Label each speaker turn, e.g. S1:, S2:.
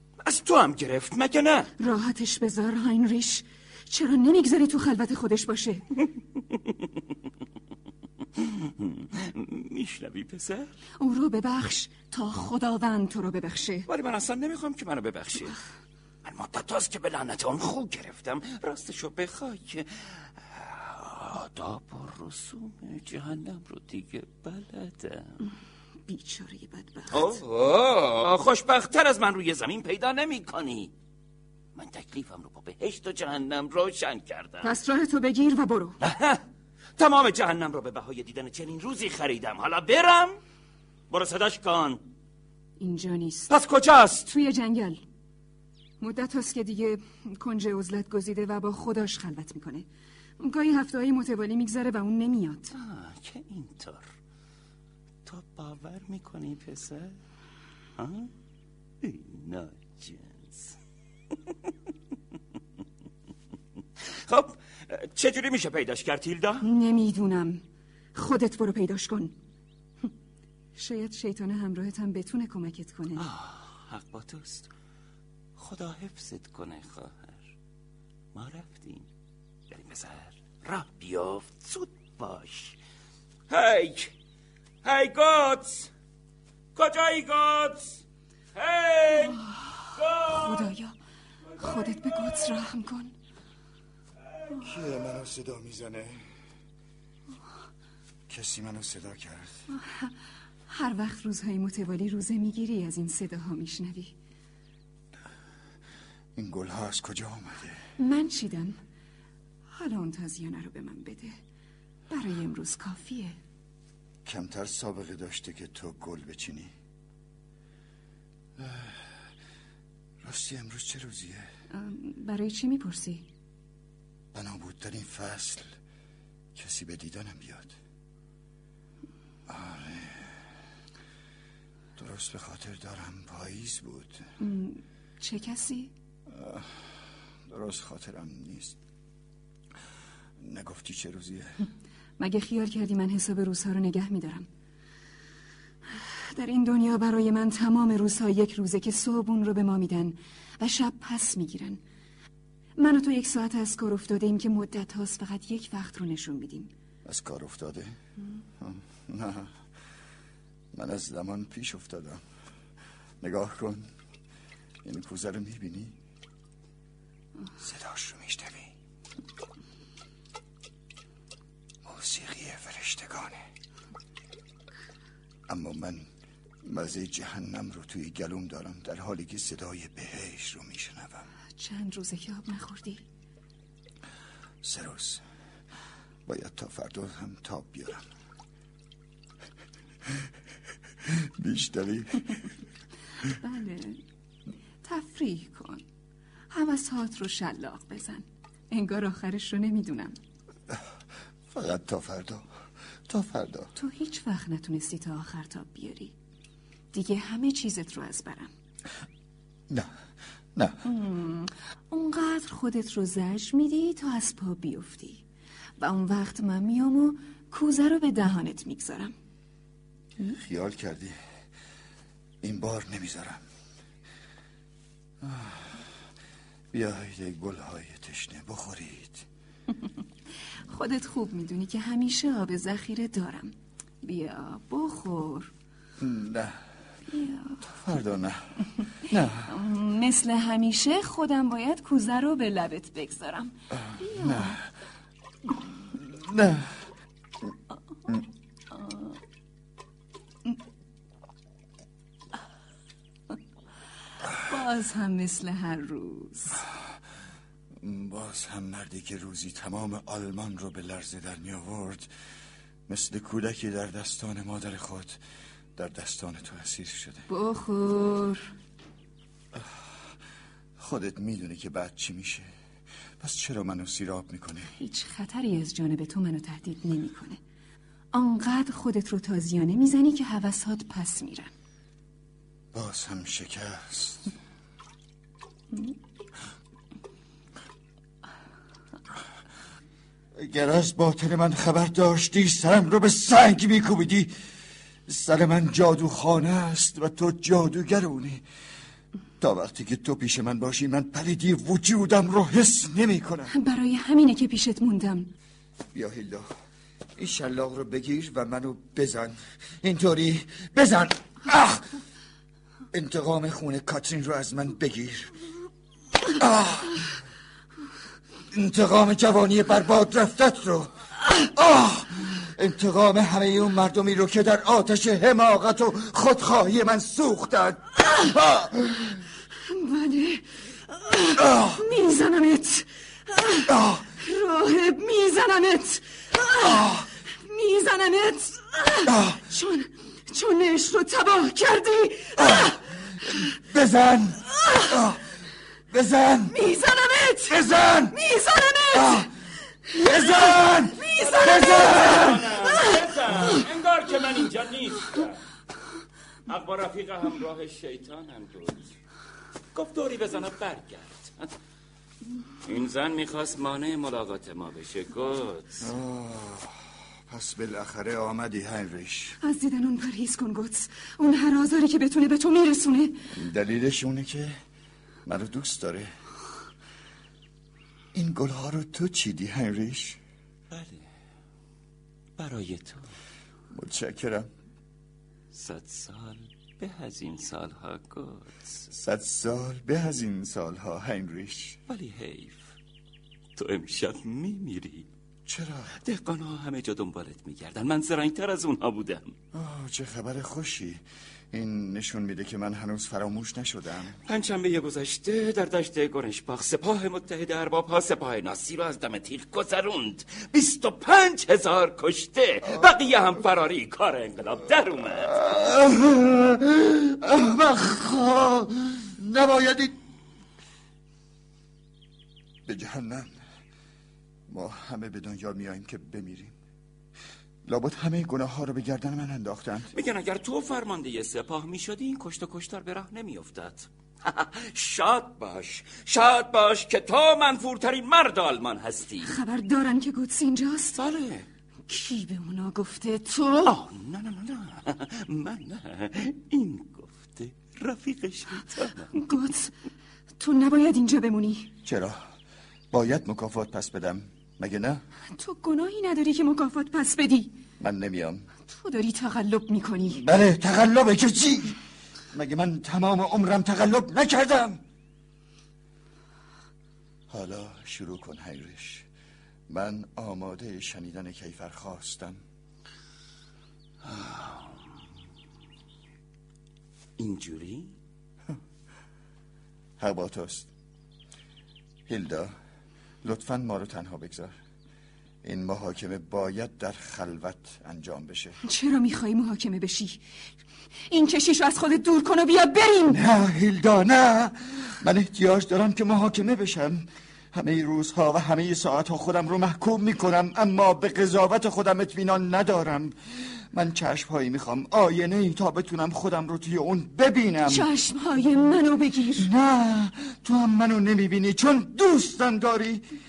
S1: از تو هم گرفت مگه نه؟
S2: راحتش بذار هاینریش. چرا نمی‌گذاری تو خلوت خودش باشه؟
S1: میشنوی پسر؟
S2: او رو ببخش تا خداوند تو رو ببخشه.
S1: ولی من اصلا نمی‌خوام که منو ببخشی. من مدت هاست که به لعنت اون خو گرفتم. راستشو بخوای که آداب و رسوم جهنم رو دیگه بلدم.
S2: بیچاره بدبخت.
S1: اوه اوه، خوشبختتر از من روی زمین پیدا نمی کنی من تکلیفم رو با بهشت و جهنم روشن کردم.
S2: پس راه تو بگیر و برو.
S1: تمام جهنم رو به بهای دیدن چنین روزی خریدم. حالا برم. برو صداش کن.
S2: اینجا نیست.
S1: پس کجاست؟
S2: توی جنگل. مدت هست که دیگه کنج عزلت گزیده و با خداش خلوت می‌کنه. گاهی هفته های متوالی میگذره و اون نمیاد.
S1: آه که اینطور. تو باور می‌کنی پسر؟ ها؟ ای ناجنس خب چجوری میشه پیداش کرد تیلدا؟
S2: نمی‌دونم. خودت برو پیداش کن. شاید شیطان همراهت هم بتونه کمکت کنه.
S1: حق با توست. خدا حفظت کنه خواهر. ما رفتیم. بریم پسر راه بیافت. زود باش. هی! هی گوتس کجایی گوتس هی
S2: خدایا خودت به گوتس رحم کن.
S3: کیه منو صدا می‌زنه؟ کسی منو صدا کرد.
S2: هر وقت روزهای متوالی روزه می‌گیری از این صداها میشنوی.
S3: این گل ها از کجا آمده؟
S2: من چیدم؟ حالا اون تازیانه رو به من بده. برای امروز کافیه.
S3: کمتر سابقه داشته که تو گل بچینی راستی امروز چه روزیه؟
S2: برای چی می‌پرسی؟
S3: بنا بود در این فصل کسی به دیدنم بیاد آره درست به خاطر دارم پاییز بود
S2: چه کسی؟
S3: درست خاطرم نیست نگفتی چه روزیه؟
S2: مگه خیال کردی من حساب روزها رو نگه میدارم؟ در این دنیا برای من تمام روزها یک روزه که صبحون رو به ما میدن و شب پس می‌گیرن. من و تو یک ساعت از کار افتاده ایم که مدت هاست فقط یک وقت رو نشون میدیم.
S3: از کار افتاده؟ نه. من از زمان پیش افتادم. نگاه کن. این کوزه رو می‌بینی؟ صداش رو میشنوی. اما من مزه جهنم رو توی گلوم دارم در حالی که صدای بهش رو میشنوم.
S2: چند روزه که آب نخوردی؟
S3: سه روز. باید تا فردا هم تاب بیارم. بیشتری.
S2: بله. تفریح کن. حواسات رو شلاق بزن. انگار آخرش رو نمی‌دونم.
S3: فقط تا فردا. تا فردا.
S2: تو هیچ وقت نتونستی تا آخر تاب بیاری. دیگه همه چیزت رو از برم.
S3: نه نه.
S2: اونقدر خودت رو زج میدی تا از پا بیفتی. و اون وقت من میام و کوزه رو به دهانت می‌گذارم.
S3: خیال کردی. این بار نمی‌ذارم. بیایید گلهای تشنه بخورید.
S2: خودت خوب می‌دونی که همیشه آب ذخیره دارم. بیا بخور.
S3: نه.
S2: بیا.
S3: فردا نه. نه.
S2: مثل همیشه خودم باید کوزه رو به لبت بگذارم. بیا.
S3: نه. نه.
S2: باز هم مثل هر روز.
S3: باز هم مردی که روزی تمام آلمان رو به لرزه در می آورد مثل کودکی در دستان مادر خود در دستان تو اسیر شده.
S2: بخور.
S3: خودت می‌دونی که بعد چی میشه. پس چرا منو سیراب می‌کنه
S2: هیچ خطری از جانب تو منو تهدید نمی‌کنه. آنقدر خودت رو تازیانه می‌زنی که حوثات پس میرن.
S3: باز هم شکست. اگر از باطن من خبر داشتی سرم رو به سنگ میکوبیدی. سر من جادوخانه است و تو جادوگرونی تا وقتی که تو پیش من باشی من پریدی وجودم رو حس نمی کنم
S2: برای همینه که پیشت موندم.
S3: بیا هیلدا این شلاق رو بگیر و منو بزن. اینطوری بزن. آه! انتقام خون کاترین رو از من بگیر. آه! انتقام جوانی برباد رفتت رو. آه! انتقام همه اون مردمی رو که در آتش حماقت و خودخواهی من سوختن.
S2: بله میزنمت. راهب میزنمت. میزنمت. چون چون عشق رو تباه کردی.
S3: بزن. بزن.
S2: میزنمت.
S3: بزن.
S2: میزنمت.
S3: بزن.
S1: بزن. انگار که من اینجا نیستم. حق با رفیق همراه شیطانم بود گفت دوری بزن و برگرد. این زن می‌خواست مانع ملاقات ما بشه گفت
S3: پس بالاخره آمدی هنریش.
S2: از دیدن اون پرهیز کن گوتس. اون هر آزاری که بتونه به تو میرسونه.
S3: دلیلش اونه که منو دوست داره. این گلها رو تو چیدی هنریش؟
S1: بله. برای تو.
S3: متشکرم.
S1: صد سال به از این سالها گوتس
S3: صد سال به از این سالها هنریش.
S1: ولی حیف. تو امشب میمیری.
S3: چرا؟
S1: دهقان ها همه جا دنبالت میگردن. من زرنگتر از اونها بودم.
S3: آه چه خبر خوشی. این نشون میده که من هنوز فراموش نشدم.
S1: پنجشنبه گذشته در دشت گرنشباخ سپاه متحد ارباب ها سپاه ناسی رو از دم تیغ گذروند. بیست و پنج هزار کشته. بقیه هم فراری کار انقلاب در اومد.
S3: احمق نباید به جهنم. ما همه به دنیا میاییم که بمیریم. لابد همه گناه ها رو به گردن من انداختند.
S1: میگن اگر تو فرمانده سپاه می‌شدی این کشت و کشتار به راه نمیافتد شاد باش شاد باش که تو منفورترین مرد آلمان هستی.
S2: خبر دارن که گوتس اینجاست.
S1: بله.
S2: کی به اونا گفته؟ تو؟
S1: آه نه نه نه نه. من نه. این گفته رفیق شیطانم.
S2: گوتس تو نباید اینجا بمونی.
S3: چرا؟ باید مکافات پس بدم. مگه نه؟
S2: تو گناهی نداری که مکافات پس بدی.
S3: من نمیام.
S2: تو داری تقلب می‌کنی.
S3: بله تقلبه که چی؟ مگه من تمام عمرم تقلب نکردم؟ حالا شروع کن هیرش. من آماده شنیدن کیفر خواستم.
S1: اینجوری؟
S3: با توست. هیلدا. لطفا ما رو تنها بگذار. این محاکمه باید در خلوت انجام بشه.
S2: چرا می‌خوای محاکمه بشی؟ این کشیش رو از خودت دور کن و بیا بریم!
S3: نه هیلدا نه. من احتیاج دارم که محاکمه بشم. همه روزها و همه ساعتها خودم رو محکوم می‌کنم اما به قضاوت خودم اطمینان ندارم. من چشمهایی می‌خوام. آینه ای تا بتونم خودم رو توی اون ببینم.
S2: چشمهای منو بگیر.
S3: نه تو هم منو نمی‌بینی چون دوستم داری.